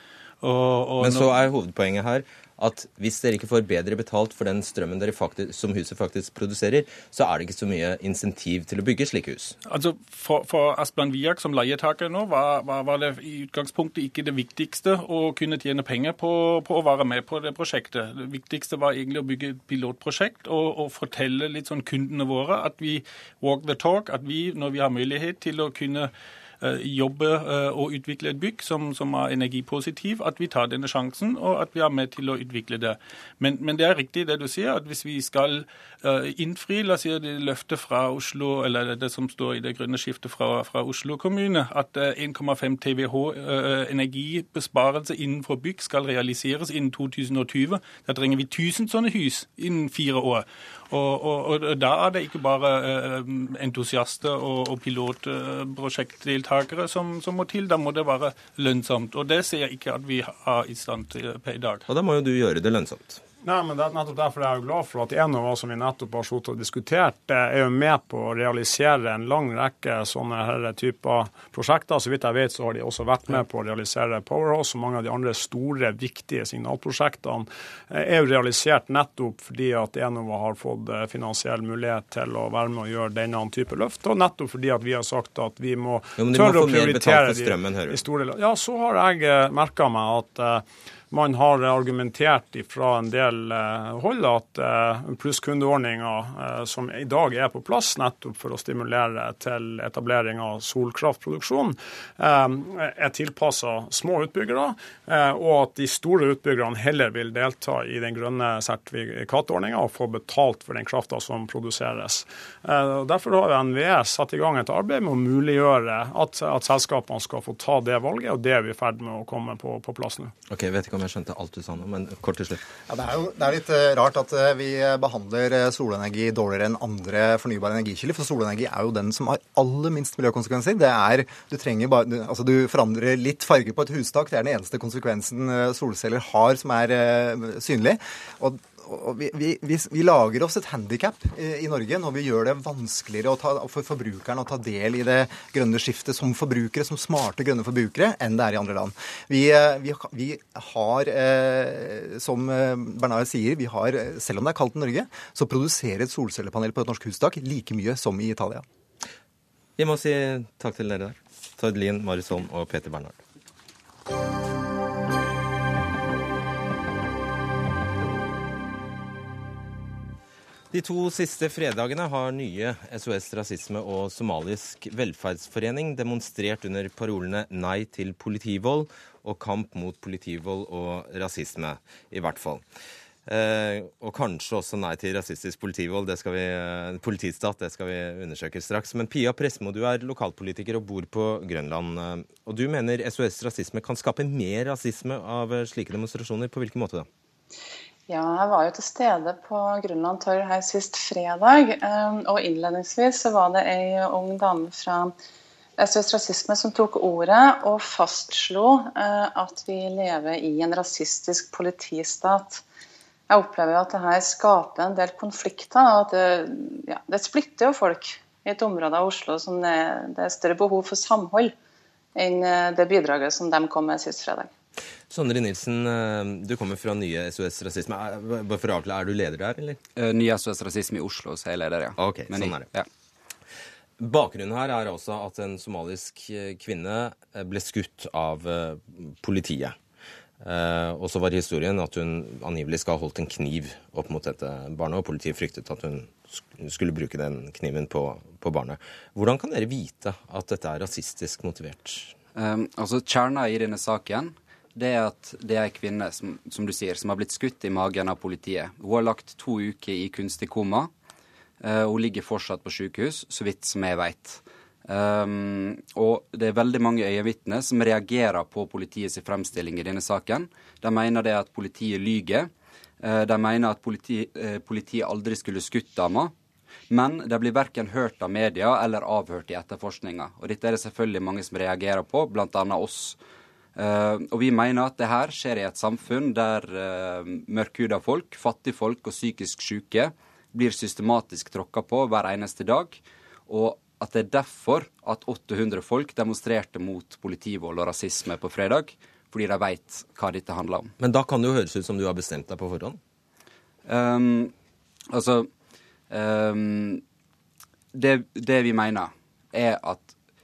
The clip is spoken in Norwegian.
Men så er hovedpoenget her at hvis dere ikke får bedre betalt for den strømmen faktisk, som huset faktisk produserer, så er det ikke så mye insentiv til å bygge slike hus. Altså For, for Asbjørn Wiak som leietaker nå, var, var, var, det i utgangspunktet ikke det viktigste å kunne tjene penger på, på, å være med på det prosjektet. Det viktigste var egentlig å bygge et pilotprosjekt og, og fortelle litt sånn kundene våre at vi walk the talk, at vi når vi har mulighet til å kunne jobbe eh, og utvikle et bygg som, som, er energipositiv, at vi tar denne sjansen, og at vi er med til å utvikle det. Men, men det er riktig det du sier, at hvis vi skal uh, innfri la oss si løftet fra Oslo, eller det som står i det grønne skiftet fra, fra Oslo kommune, at uh, 1,5 TWh energibesparelse innenfor bygg skal realiseres innen 2020, da trenger vi 1000 sånne hus innen fire år. Og, og, og, da er det ikke bare eh, entusiaster og, og pilotprosjektdeltakere som, som, må til, da må det være lønnsomt. Og det ser jeg ikke at vi er i stand til i dag. Og da må jo du gjøre det lønnsomt. Nei, men det er nettopp derfor jeg er glad for at Enova, som vi nettopp har sittet og diskutert, er jo med på å realisere en lang rekke sånne her typer prosjekter. Så vidt jeg vet, så har de også vært med på å realisere Powerhouse og mange av de andre store, viktige signalprosjektene er jo realisert nettopp fordi at Enova har fått eh, finansiell mulighet til å være med og gjøre denne type løft, og nettopp fordi at vi har sagt at vi må tørre å prioritere de, de store Ja, så har jeg eh, merka meg at man har argumentert fra en del eh, hold at eh, plusskundeordninga eh, som i dag er på plass nettopp for å stimulere til etablering av solkraftproduksjon, er tilpassa små utbyggere, og at de store utbyggerne heller vil delta i den grønne sertifikatordninga og få betalt for den krafta som produseres. Derfor har NVE satt i gang et arbeid med å muliggjøre at, at selskapene skal få ta det valget, og det er vi i ferd med å komme på, på plass nå. Okay, vet ikke om jeg skjønte alt du sa nå, men kort til slutt. Ja, det er jo det er litt uh, rart at uh, vi behandler uh, solenergi dårligere enn andre fornybare energikilder. For solenergi er jo den som har aller minst miljøkonsekvenser. Det er, Du trenger bare, altså du forandrer litt farge på et hustak. Det er den eneste konsekvensen solceller har som er synlig. Og vi, vi, vi, lager oss et handikap i, Norge når vi gjør det vanskeligere ta, for forbrukeren å ta del i det grønne skiftet som forbrukere, som smarte grønne forbrukere, enn det er i andre land. Vi, vi har, eh, som eh, Bernard sier, vi har, selv om det er kaldt i Norge, så produserer et solcellepanel på et norsk hustak like mye som i Italia. Vi må si takk til dere der. Tord Lien, Marius Holm og Peter Bernhard. De to siste fredagene har nye SOS Rasisme og Somalisk velferdsforening demonstrert under parolene 'Nei til politivold' og 'Kamp mot politivold og rasisme', i hvert fall. Eh, og kanskje også nei til rasistisk politivold, det skal vi, eh, politistat. Det skal vi undersøke straks. Men Pia Pressmo, du er lokalpolitiker og bor på Grønland. Eh, og du mener SOS Rasisme kan skape mer rasisme av slike demonstrasjoner. På hvilken måte da? Ja, jeg var jo til stede på Grønland torg her sist fredag. Ehm, og innledningsvis så var det ei ung dame fra SVs Rasisme som tok ordet og fastslo eh, at vi lever i en rasistisk politistat. Jeg opplever jo at det her skaper en del konflikter. og at det, ja, det splitter jo folk i et område av Oslo som det, det er større behov for samhold enn eh, det bidraget som de kom med sist fredag. Sondre Nilsen, eh, du kommer fra Nye SOS Rasisme. Bare for å avklare, Er du leder der, eller? Eh, nye SOS Rasisme i Oslo, så er jeg leder, ja. Ok, Men sånn er det. Ja. Bakgrunnen her er altså at en somalisk eh, kvinne ble skutt av politiet. og så var historien at hun angivelig skal ha holdt en kniv opp mot dette barnet, og politiet fryktet at hun skulle bruke den kniven på, på barnet. Hvordan kan dere vite at dette er rasistisk motivert? Um, altså Kjerna i denne saken det er at det er ei kvinne som, som, du sier, som har blitt skutt i magen av politiet. Hun har lagt to uker i kunstig koma. Uh, hun ligger fortsatt på sykehus, så vidt som jeg veit. Um, og det er veldig mange øyenvitner som reagerer på politiets fremstilling i denne saken. De mener det at politiet lyger. Uh, de mener at politi, uh, politiet aldri skulle skutt dama. Men de blir verken hørt av media eller avhørt i etterforskninga. Og dette er det selvfølgelig mange som reagerer på, bl.a. oss. Uh, og vi mener at det her skjer i et samfunn der uh, mørkhuda folk, fattigfolk og psykisk syke blir systematisk tråkka på hver eneste dag. Og at det er derfor at 800 folk demonstrerte mot politivold og rasisme på fredag. Fordi de veit hva dette handler om. Men da kan det jo høres ut som du har bestemt deg på forhånd? Um, altså um, det, det, vi mener, er at